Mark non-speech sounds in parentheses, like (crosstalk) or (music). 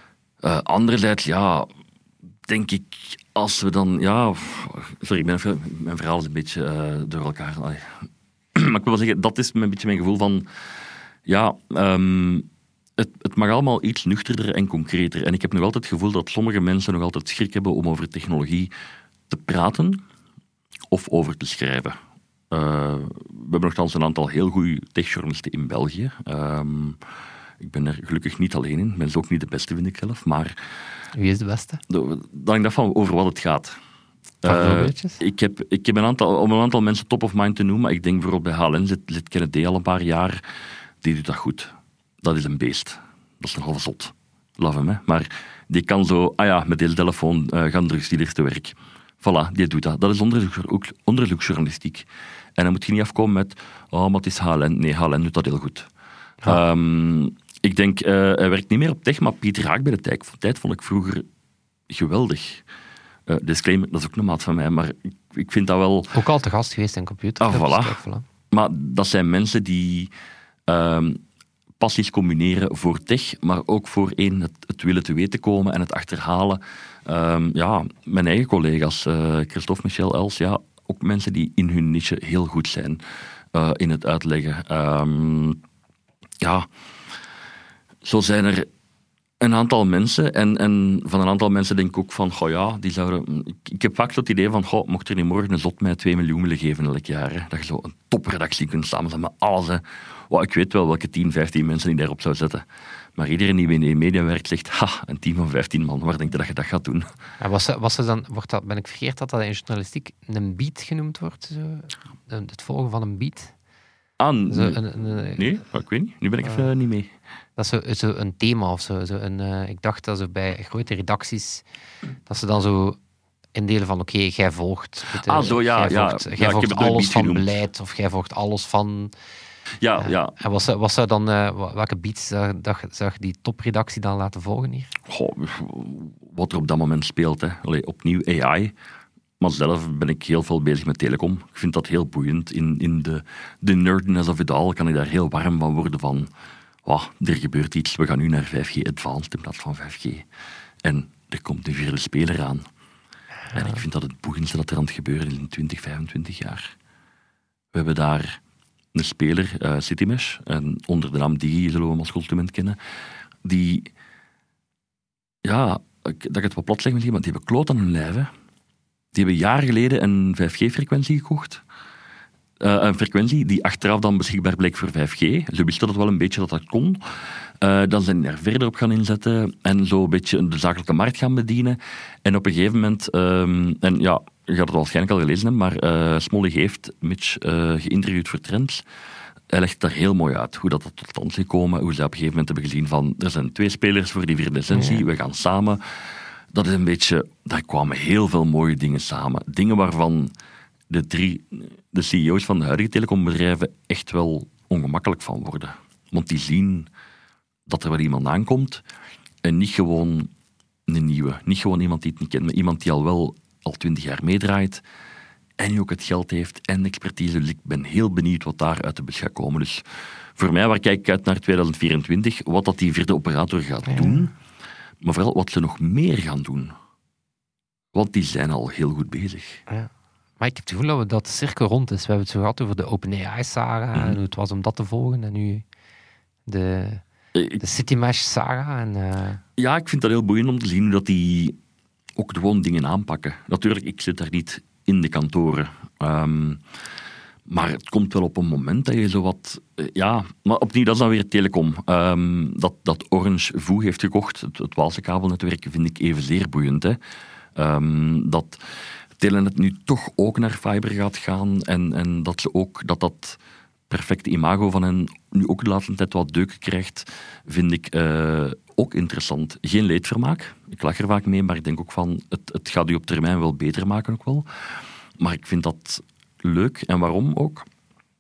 Eh, anderzijds, ja, denk ik, als we dan, ja, sorry, mijn verhaal is een beetje eh, door elkaar. (clears throat) Maar ik wil wel zeggen, dat is een beetje mijn gevoel van, ja, ehm, het, het mag allemaal iets nuchterder en concreter. En ik heb nog altijd het gevoel dat sommige mensen nog altijd schrik hebben om over technologie te praten of over te schrijven. Eh, we hebben nogthans een aantal heel goede techjournalisten in België. Ehm, ik ben er gelukkig niet alleen in. Ik ben ook niet de beste, vind ik zelf. Maar Wie is de beste? dan ik van over wat het gaat. Eh, ik heb, ik heb een aantal, om een aantal mensen top of mind te noemen, maar ik denk bijvoorbeeld bij HLN zit, zit Kennedy al een paar jaar, die doet dat goed. Dat is een beest. Dat is een halve zot. Love hem, hè. Maar die kan zo, ah ja, met deze telefoon eh, gaan drugsdealers te werk. Voilà, die doet dat. Dat is onderzoek, ook onderzoeksjournalistiek. En dan moet je niet afkomen met, oh, maar het is HLN. Nee, HLN doet dat heel goed. Ehm, ik denk, eh, hij werkt niet meer op tech, maar Pieter Raak bij de tijd, tijd vond ik vroeger geweldig. Eh, disclaimer, dat is ook een maat van mij, maar ik, ik vind dat wel... Ook al te gast geweest in computer. Ah, voilà. Maar dat zijn mensen die ehm, passies combineren voor tech, maar ook voor één, het, het willen te weten komen en het achterhalen. Ehm, ja, mijn eigen collega's, eh, Christophe, Michel, Els, ja, ook mensen die in hun niche heel goed zijn in het uitleggen. Ehm, ja, zo zijn er een aantal mensen. En, en van een aantal mensen denk ik ook van, goh ja, die zouden... Ik, ik heb vaak zo het idee van, goh, mocht er niet morgen een zot mij 2 miljoen willen geven elk jaar, hè, dat je zo een topredactie kunt samenstellen met alles. Hè. Wow, ik weet wel welke 10, 15 mensen die daarop zou zetten. Maar iedereen die in de media werkt zegt, ha, een team van 15 man, waar denk je dat je dat gaat doen? En was, was er dan, wordt dat, ben ik verkeerd dat dat in journalistiek een beat genoemd wordt? Zo? Het volgen van een beat? Ah, Zo, nee, een, een- nee, ik weet niet. Nu ben ik even eh, niet mee. Dat is zo, zo een thema of zo. zo een, eh, ik dacht dat zo bij grote redacties, dat ze dan zo indelen van oké, jij volgt, je, Ah, zo, ja, jij ja. volgt, Ja, jij het alles van genoemd. beleid of jij volgt alles van... Ja, ja. En was, was zou dan, eh, wa- welke beats zag, zag, zag die topredactie dan laten volgen hier? Goh, wat er op dat moment speelt. Hè. Allee, opnieuw AI. Maar zelf ben ik heel veel bezig met telecom. Ik vind dat heel boeiend. In, in de, de nerdness of it all kan ik daar heel warm van worden van... Wauw, er gebeurt iets. We gaan nu naar 5G Advanced in plaats van 5G. En er komt een vierde speler aan. En ik vind dat het boeiendste dat er aan het gebeuren is in 20, 25 jaar. We hebben daar een speler, uh, Citymesh, en onder de naam Digi zullen we hem als consument kennen, die, ja, dat ik het wat plat zeg, maar die hebben kloot aan hun lijf. Die hebben jaren geleden een 5G-frequentie gekocht. Uh, een frequentie die achteraf dan beschikbaar bleek voor 5G. Ze wisten dat wel een beetje dat dat kon. Uh, dan zijn er verder op gaan inzetten en zo een beetje de zakelijke markt gaan bedienen. En op een gegeven moment, um, en ja, je gaat het waarschijnlijk al gelezen hebben, maar uh, Smolly heeft Mitch uh, geïnterviewd voor Trends. Hij legt daar heel mooi uit hoe dat, dat tot stand is gekomen, hoe ze op een gegeven moment hebben gezien van er zijn twee spelers voor die vierde licentie, ja. we gaan samen. Dat is een beetje, daar kwamen heel veel mooie dingen samen. Dingen waarvan de drie, de CEO's van de huidige telecombedrijven echt wel ongemakkelijk van worden. Want die zien dat er wel iemand aankomt en niet gewoon een nieuwe. Niet gewoon iemand die het niet kent, maar iemand die al wel al twintig jaar meedraait en die ook het geld heeft en expertise. Dus ik ben heel benieuwd wat daar uit de bus gaat komen. Dus voor mij, waar kijk ik uit naar 2024, wat dat die vierde operator gaat ja. doen, maar vooral wat ze nog meer gaan doen. Want die zijn al heel goed bezig. Ja. Maar ik heb het gevoel dat, we, dat de cirkel rond is. We hebben het zo gehad over de OpenAI-saga mm. en hoe het was om dat te volgen. En nu de, de City Mesh-saga. En, uh... Ja, ik vind dat heel boeiend om te zien hoe dat die ook gewoon dingen aanpakken. Natuurlijk, ik zit daar niet in de kantoren. Um, maar het komt wel op een moment dat je zo wat... Ja, maar opnieuw, dat is dan weer telecom. Um, dat, dat Orange Voeg heeft gekocht, het, het Waalse kabelnetwerk, vind ik evenzeer boeiend. Hè. Um, dat Telenet nu toch ook naar fiber gaat gaan en, en dat ze ook dat dat perfecte imago van hen nu ook de laatste tijd wat deuken krijgt, vind ik uh, ook interessant. Geen leedvermaak, ik lach er vaak mee, maar ik denk ook van het, het gaat u op termijn wel beter maken ook wel. Maar ik vind dat leuk en waarom ook?